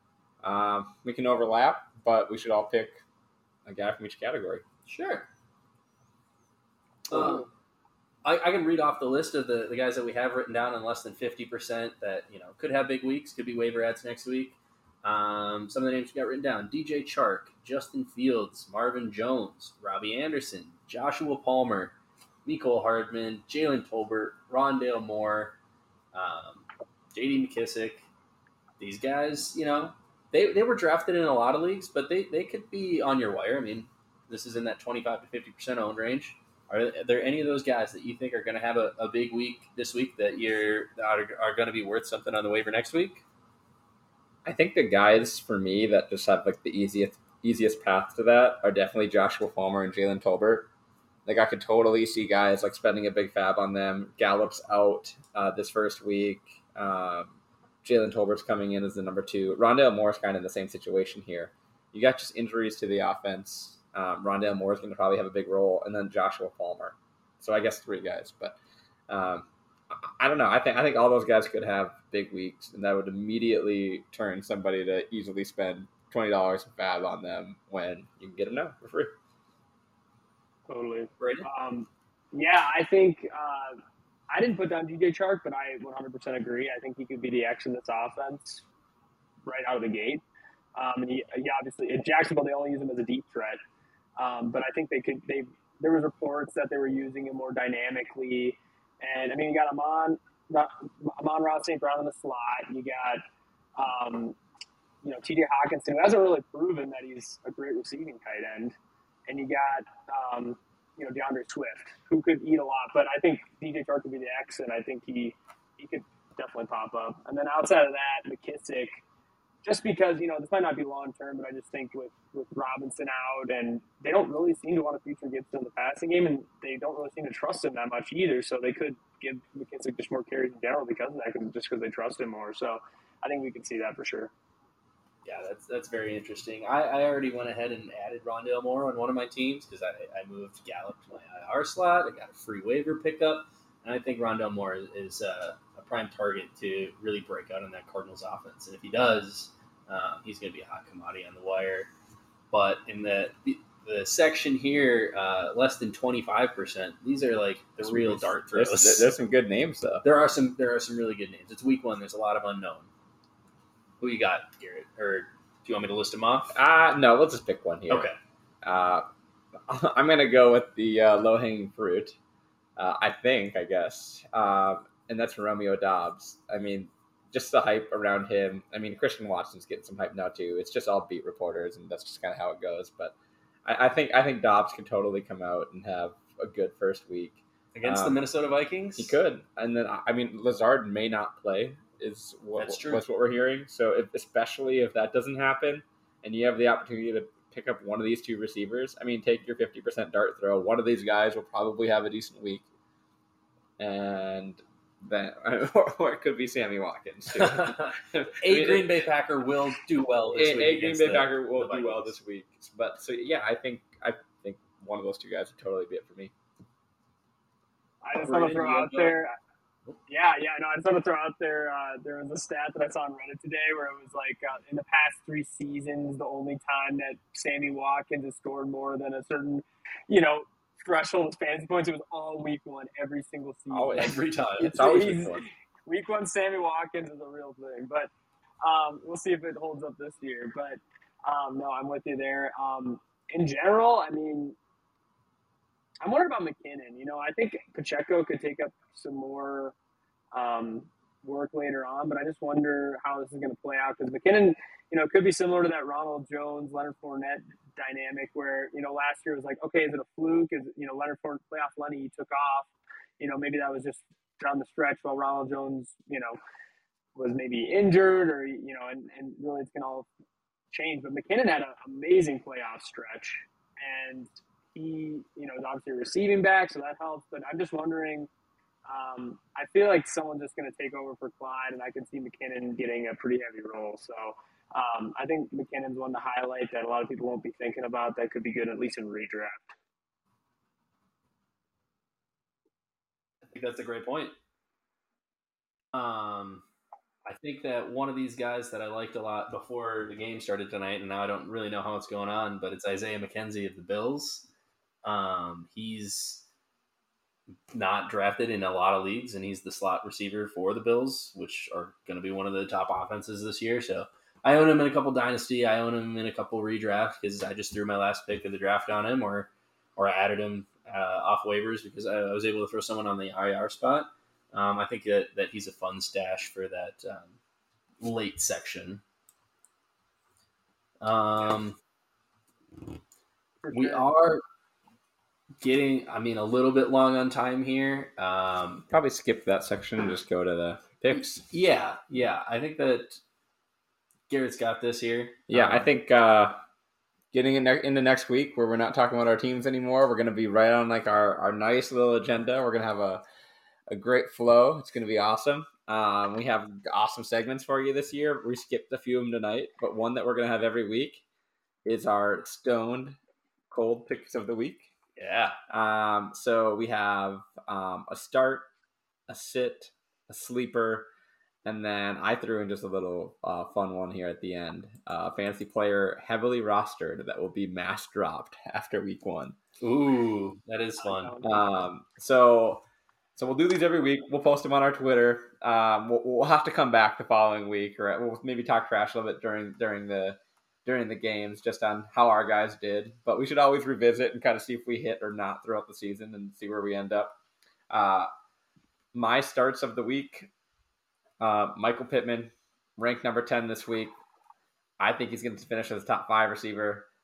Um, we can overlap, but we should all pick a guy from each category. Sure. Um, I, I can read off the list of the, the guys that we have written down in less than 50% that, you know, could have big weeks, could be waiver ads next week. Um, some of the names we got written down DJ Chark, Justin Fields, Marvin Jones, Robbie Anderson, Joshua Palmer, Mecole Hardman, Jalen Tolbert, Rondale Moore, um, JD McKissic. These guys, you know, they, they were drafted in a lot of leagues, but they, they could be on your wire. I mean, this is in that 25 to 50% owned range. Are there any of those guys that you think are going to have a, a big week this week that you're are, are going to be worth something on the waiver next week? I think the guys for me that just have like the easiest easiest path to that are definitely Joshua Palmer and Jalen Tolbert. Like I could totally see guys like spending a big fab on them. Gallup's out uh, this first week. Um, Jalen Tolbert's coming in as the number two. Rondale Moore's kind of in the same situation here. You got just injuries to the offense. Um, Rondale Moore's going to probably have a big role, and then Joshua Palmer. So I guess three guys, but um, I- don't know. I think I think all those guys could have big weeks, and that would immediately turn somebody to easily spend twenty dollars fab on them when you can get them now for free. Totally. Braden? Um, yeah, I think uh, I didn't put down DJ Chark, but I 100% agree. I think he could be the X in this offense. right out of the gate. Um, and he, he obviously in Jacksonville they only use him as a deep threat, um, but I think they could. They there was reports that they were using him more dynamically, and I mean you got Amon Amon-Ra St. Brown in the slot. You got um, you know T.J. Hockenson, who hasn't really proven that he's a great receiving tight end, and you got um, you know D'Andre Swift, who could eat a lot. But I think DJ Chark could be the X, and I think he he could definitely pop up. And then outside of that, McKissic just because you know this might not be long term, but I just think with with Robinson out and they don't really seem to want to feature Gibson in the passing game, and they don't really seem to trust him that much either. So they could give McKissic just more carries in general because of that, cause, just because they trust him more. So I think we can see that for sure. Yeah, that's that's very interesting. I, I already went ahead and added Rondale Moore on one of my teams because I, I moved Gallup to my IR slot. I got a free waiver pickup, and I think Rondale Moore is, is uh, a prime target to really break out in that Cardinals offense. And if he does, um, he's going to be a hot commodity on the wire. But in the the section here, uh, less than twenty five percent. These are like the There's real dart throws. There's, there's some good names though. there are some there are some really good names. It's week one. There's a lot of unknown. Who you got, Garrett? Or do you want me to list them off? Uh no, let's just pick one here. Okay. Uh, I'm gonna go with the uh, low hanging fruit. Uh, I think, I guess, um, and that's Romeo Doubs. I mean, just the hype around him. I mean, Christian Watson's getting some hype now too. It's just all beat reporters, and that's just kind of how it goes. But I, I think I think Doubs can totally come out and have a good first week. Against the Um, Minnesota Vikings? He could, and then I mean, Lazard may not play. Is what, That's true. That's what we're hearing. So, if, especially if that doesn't happen, and you have the opportunity to pick up one of these two receivers, I mean, take your fifty percent dart throw. One of these guys will probably have a decent week, and then or it could be Sammy Watkins too. a Green Bay Packer will do well this a, week. a Green Bay the- Packer will do well this week. But so yeah, I think I think one of those two guys would totally be it for me. I just want to throw out there. Yeah, yeah, no, I just want to throw out there. Uh, there was a stat that I saw on Reddit today where it was like uh, in the past three seasons, the only time that Sammy Watkins has scored more than a certain, you know, threshold of fantasy points, it was all week one, every single season. Always. Every time. It's always he's- been fun. week one Sammy Watkins is a real thing, but um, we'll see if it holds up this year. But um, no, I'm with you there. Um, in general, I mean, I'm wondering about McKinnon. You know, I think Pacheco could take up some more um, work later on, but I just wonder how this is going to play out because McKinnon, you know, it could be similar to that Ronald Jones, Leonard Fournette dynamic where, you know, last year was like, okay, is it a fluke? Is, you know, Leonard Fournette, playoff Lenny, he took off. You know, maybe that was just down the stretch while Ronald Jones, you know, was maybe injured or, you know, and, and really it's to all change. But McKinnon had an amazing playoff stretch and he, you know, is obviously receiving back, so that helps. But I'm just wondering, um, I feel like someone's just going to take over for Clyde, and I can see McKinnon getting a pretty heavy role. So um, I think McKinnon's one to highlight that a lot of people won't be thinking about that could be good, at least in redraft. I think that's a great point. Um, I think that one of these guys that I liked a lot before the game started tonight, and now I don't really know how it's going on, but it's Isaiah McKenzie of the Bills. Um, he's not drafted in a lot of leagues, and he's the slot receiver for the Bills, which are going to be one of the top offenses this year. So I own him in a couple dynasty. I own him in a couple redraft because I just threw my last pick of the draft on him, or or I added him uh, off waivers because I, I was able to throw someone on the IR spot. Um, I think that, that he's a fun stash for that um, late section. Um, we are getting, I mean, a little bit long on time here. Um, Probably skip that section and just go to the picks. yeah, yeah. I think that Garrett's got this here. Yeah, I Um, think uh, getting in ne- into next week where we're not talking about our teams anymore, we're going to be right on like our, our nice little agenda. We're going to have a, a great flow. It's going to be awesome. Um, we have awesome segments for you this year. We skipped a few of them tonight, but one that we're going to have every week is our stoned cold picks of the week. Yeah. Um, so we have um, a start, a sit, a sleeper, and then I threw in just a little uh, fun one here at the end. Uh, fantasy player heavily rostered that will be mass dropped after week one. Ooh, that is fun. Um, so So we'll do these every week. We'll post them on our Twitter. Um, we'll, we'll have to come back the following week, or we'll maybe talk trash a little bit during during the during the games, just on how our guys did. But we should always revisit and kind of see if we hit or not throughout the season and see where we end up. Uh, my starts of the week: uh, Michael Pittman, ranked number ten this week. I think he's going to finish as a top five receiver.